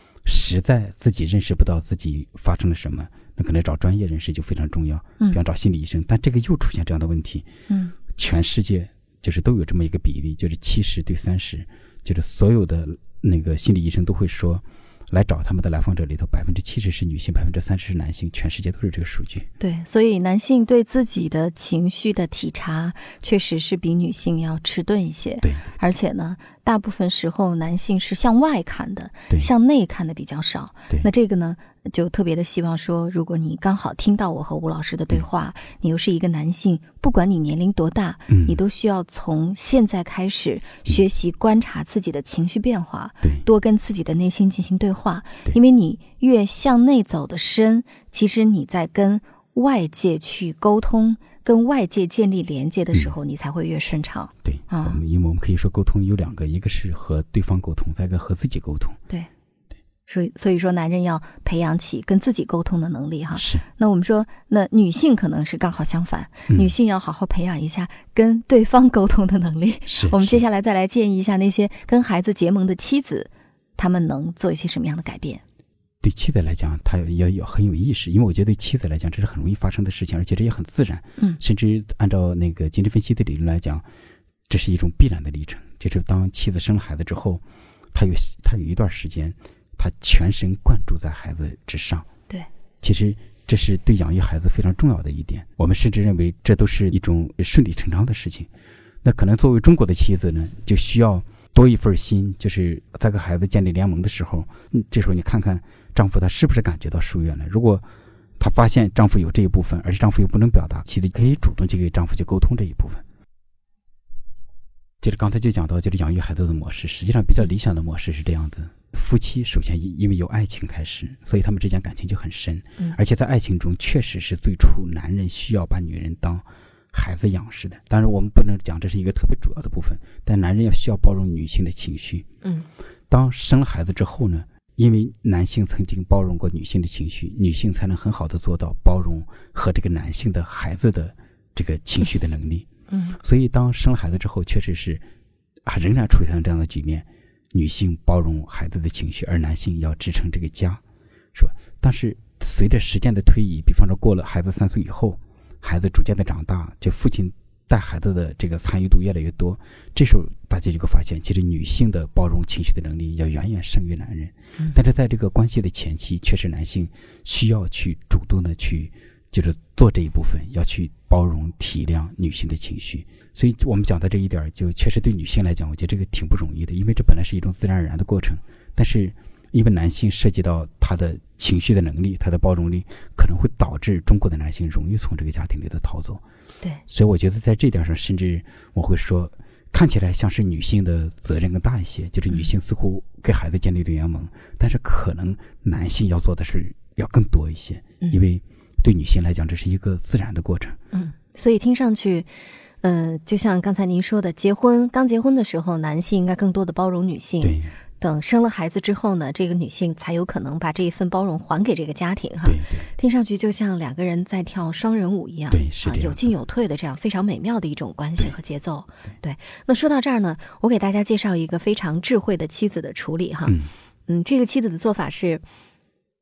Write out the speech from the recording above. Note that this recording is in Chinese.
实在自己认识不到自己发生了什么，那可能找专业人士就非常重要，比方找心理医生。但这个又出现这样的问题，嗯，全世界就是都有这么一个比例，就是七十对三十，就是所有的那个心理医生都会说。来找他们的来访者里头，百分之七十是女性，百分之三十是男性，全世界都是这个数据。对，所以男性对自己的情绪的体察，确实是比女性要迟钝一些。对，而且呢，大部分时候男性是向外看的，向内看的比较少。对，那这个呢？就特别的希望说，如果你刚好听到我和吴老师的对话，你又是一个男性，不管你年龄多大，你都需要从现在开始学习观察自己的情绪变化，多跟自己的内心进行对话。因为你越向内走的深，其实你在跟外界去沟通、跟外界建立连接的时候，你才会越顺畅。对啊，因为我们可以说沟通有两个，一个是和对方沟通，再一个和自己沟通。对。所以，所以说，男人要培养起跟自己沟通的能力，哈。是。那我们说，那女性可能是刚好相反，女性要好好培养一下跟对方沟通的能力。是。我们接下来再来建议一下那些跟孩子结盟的妻子，他们能做一些什么样的改变？对妻子来讲，她要有很有意识，因为我觉得对妻子来讲，这是很容易发生的事情，而且这也很自然。嗯。甚至按照那个精神分析的理论来讲，这是一种必然的历程，就是当妻子生了孩子之后，她有她有一段时间。他全神贯注在孩子之上，对，其实这是对养育孩子非常重要的一点。我们甚至认为这都是一种顺理成章的事情。那可能作为中国的妻子呢，就需要多一份心，就是在跟孩子建立联盟的时候，嗯，这时候你看看丈夫他是不是感觉到疏远了。如果他发现丈夫有这一部分，而且丈夫又不能表达，妻子可以主动去给丈夫去沟通这一部分。就是刚才就讲到，就是养育孩子的模式，实际上比较理想的模式是这样子。夫妻首先因因为有爱情开始，所以他们之间感情就很深。嗯，而且在爱情中，确实是最初男人需要把女人当孩子养似的。当然，我们不能讲这是一个特别主要的部分，但男人要需要包容女性的情绪。嗯，当生了孩子之后呢，因为男性曾经包容过女性的情绪，女性才能很好的做到包容和这个男性的孩子的这个情绪的能力。嗯，所以当生了孩子之后，确实是啊，仍然出现了这样的局面。女性包容孩子的情绪，而男性要支撑这个家，是吧？但是随着时间的推移，比方说过了孩子三岁以后，孩子逐渐的长大，就父亲带孩子的这个参与度越来越多，这时候大家就会发现，其实女性的包容情绪的能力要远远胜于男人。但是在这个关系的前期，确实男性需要去主动的去就是做这一部分，要去包容体谅女性的情绪。所以我们讲到这一点，就确实对女性来讲，我觉得这个挺不容易的，因为这本来是一种自然而然的过程。但是因为男性涉及到他的情绪的能力，他的包容力，可能会导致中国的男性容易从这个家庭里头逃走。对，所以我觉得在这点上，甚至我会说，看起来像是女性的责任更大一些，就是女性似乎给孩子建立了联盟，但是可能男性要做的是要更多一些，因为对女性来讲，这是一个自然的过程。嗯，所以听上去。嗯，就像刚才您说的，结婚刚结婚的时候，男性应该更多的包容女性。对。等生了孩子之后呢，这个女性才有可能把这一份包容还给这个家庭。哈。对对。听上去就像两个人在跳双人舞一样。对，是有进有退的这样非常美妙的一种关系和节奏。对。那说到这儿呢，我给大家介绍一个非常智慧的妻子的处理哈。嗯。嗯，这个妻子的做法是，